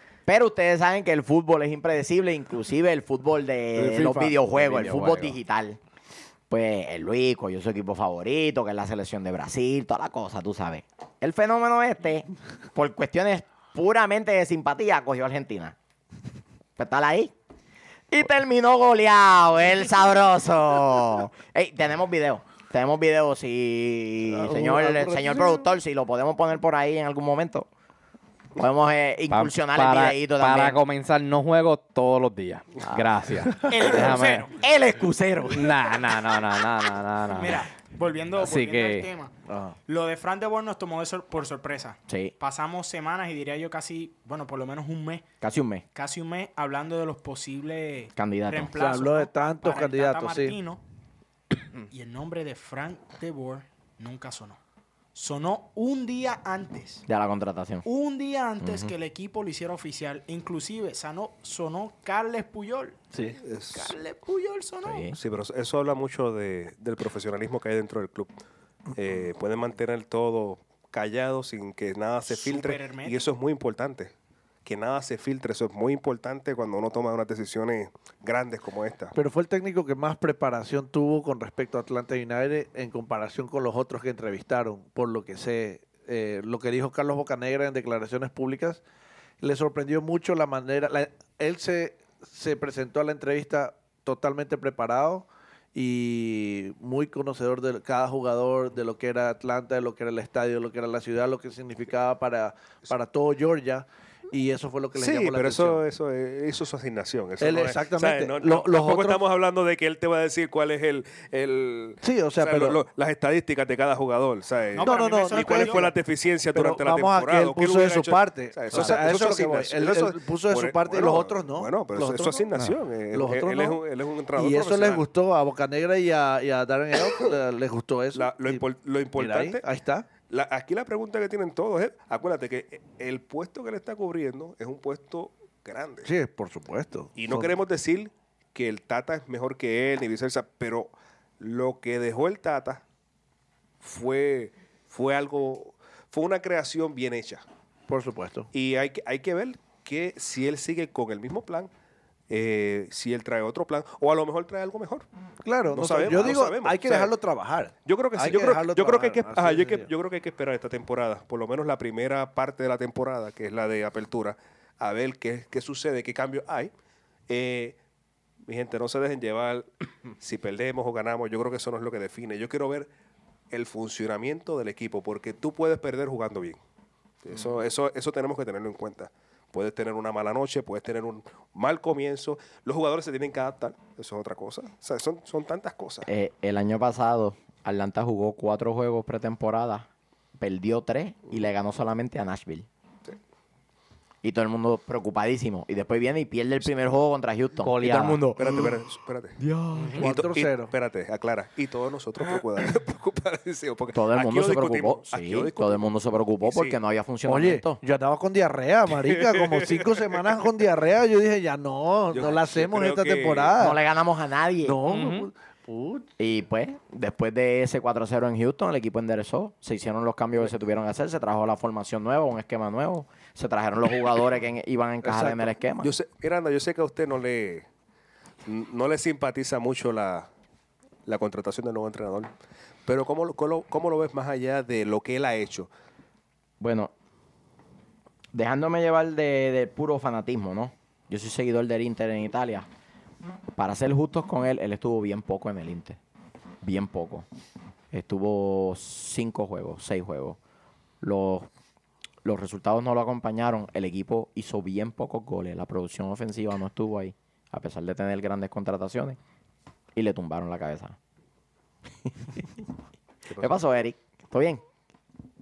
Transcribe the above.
Pero ustedes saben que el fútbol es impredecible, inclusive el fútbol de El los FIFA. videojuegos, el Videojuego. fútbol digital. Pues el Luis cogió su equipo favorito, que es la selección de Brasil, toda la cosa, tú sabes. El fenómeno este, por cuestiones puramente de simpatía, cogió a Argentina. Pues está ahí. Y terminó goleado, el sabroso. Ey, tenemos video. Tenemos video, si Ah, señor, ah, el por señor aquí. productor, si lo podemos poner por ahí en algún momento. Podemos eh, Pa- incursionar para, el videíto para también. Ah. comenzar, no juego todos los días. Gracias. El Déjame. crucero. El excusero. Nah, nah, nah, nah, nah, nah, nah, nah. mira, Ah. volviendo, Así volviendo que- al tema. Lo de Fran de Boer nos tomó de sor- por sorpresa. Sí, Pasamos semanas y diría yo casi, bueno, por lo menos un mes, casi un mes. casi un mes hablando de los posibles Candidato. reemplazos, Se habló de ¿no? tantos para el candidatos, Tata sí. Martino, Y el nombre de Frank de Boer nunca sonó. Sonó un día antes. Ya la contratación. Un día antes que el equipo lo hiciera oficial. Inclusive sanó, sonó Carles Puyol. Sí. Es- Carles Puyol sonó. Sí. Sí, pero eso- eso habla mucho de- del profesionalismo que hay dentro del club. Eh, pueden mantener todo callado sin que nada se Súper filtre. hermético. Y eso es muy importante. Que nada se filtre. Eso es muy importante cuando uno toma unas decisiones grandes como esta. Pero fue el técnico que más preparación tuvo con respecto a Atlanta United en comparación con los otros que entrevistaron, por lo que sé, eh, lo que dijo Carlos Bocanegra en declaraciones públicas, le sorprendió mucho la manera, la- él se, se presentó a la entrevista totalmente preparado y muy conocedor de cada jugador, de lo que era Atlanta, de lo que era el estadio, de lo que era la ciudad, lo que significaba para, para todo Georgia. Y eso fue lo que le Sí, llamó la pero atención. eso, eso, es- eso es su asignación. Eso Él, no es- exactamente. ¿sabes? No- Lo- no- los tampoco otros- estamos hablando de que él te va a decir cuál es el... el- Sí, o sea, lo- pero- lo- eh, las estadísticas de cada jugador. ¿sabes? No, No, pero a no, mí me no, ¿Y ni sorprendió. cuáles fueron las deficiencias Pero durante la vamos a que temporada? él ¿O qué puso hubiera de su hecho? parte. O sea, O sea, eso eso es es lo que voy. asignación. Él- Eso- él puso de su por- parte y bueno, los otros no. Bueno, pero Los eso es su otros no. asignación. eh, Los él- otros él es no. un- Él es un entrenador y eso les profesional. gustó a Bocanegra y a, y a Darren Elf, eh, les gustó eso. La- lo, Y- impor- lo mira ahí, importante, ahí, está. la- aquí la pregunta que tienen todos es, acuérdate que el puesto que le está cubriendo es un puesto grande. Sí, por supuesto. Y no Son- queremos decir que el Tata es mejor que él, ni viceversa, pero lo que dejó el Tata fue, fue algo, fue una creación bien hecha. Por supuesto. Y hay que, hay que ver que si él sigue con el mismo plan, eh, si él trae otro plan, o a lo mejor trae algo mejor. Claro, No no, sé, sabemos, yo no digo, sabemos, hay que o sea, dejarlo trabajar. Yo creo que sí. Hay Yo, creo, dejarlo yo creo que hay que, trabajar, ajá, así yo de hay que- sencillo. yo creo que hay que esperar esta temporada, por lo menos la primera parte de la temporada, que es la de apertura, a ver qué, qué sucede, qué cambios hay. Eh, mi gente, no se dejen llevar si perdemos o ganamos. Yo creo que eso no es lo que define. Yo quiero ver el funcionamiento del equipo, porque tú puedes perder jugando bien. Eso, eso, eso tenemos que tenerlo en cuenta. Puedes tener una mala noche, puedes tener un mal comienzo. Los jugadores se tienen que adaptar. Eso es otra cosa. O sea, son, son tantas cosas. Eh, el año pasado, Atlanta jugó cuatro juegos pretemporada, perdió tres y le ganó solamente a Nashville. Sí. Y todo el mundo preocupadísimo. Y después viene y pierde el primer juego contra Houston. Y todo Goleada. el mundo. Espérate, espérate, espérate. Y to- y- 4-0. Espérate, aclara. Y todos nosotros preocupados. preocupadísimos, porque Todo el aquí mundo lo se preocupó. discutimos, aquí Sí, lo todo el discutimos. mundo se preocupó Sí. porque no había Oye, funcionamiento. yo andaba con diarrea, marica, como cinco semanas con diarrea. Yo dije, ya no, Yo- no la yo hacemos creo esta que- temporada. no le ganamos a nadie. No, Ujú. put- Y pues, después de ese 4-0 en Houston, el equipo enderezó. Se hicieron los cambios que se tuvieron que hacer. Se trajo la formación nueva, un esquema nuevo. Se trajeron los jugadores que en- iban a encajar en el Exacto. esquema. Yo sé, Miranda, yo sé que a usted no le, no le simpatiza mucho la, la contratación del nuevo entrenador. Pero ¿cómo, lo- cómo, lo- ¿cómo lo ves más allá de lo que él ha hecho? Bueno, dejándome llevar de, del puro fanatismo, ¿no? Yo soy seguidor del Inter en Italia. para ser justos con él, él estuvo bien poco en el Inter. Bien poco. Estuvo cinco juegos, seis juegos. Los, los resultados no lo acompañaron. El equipo hizo bien pocos goles. La producción ofensiva no estuvo ahí, a pesar de tener grandes contrataciones. Y le tumbaron la cabeza. ¿Qué pasó, Eric? ¿Todo bien?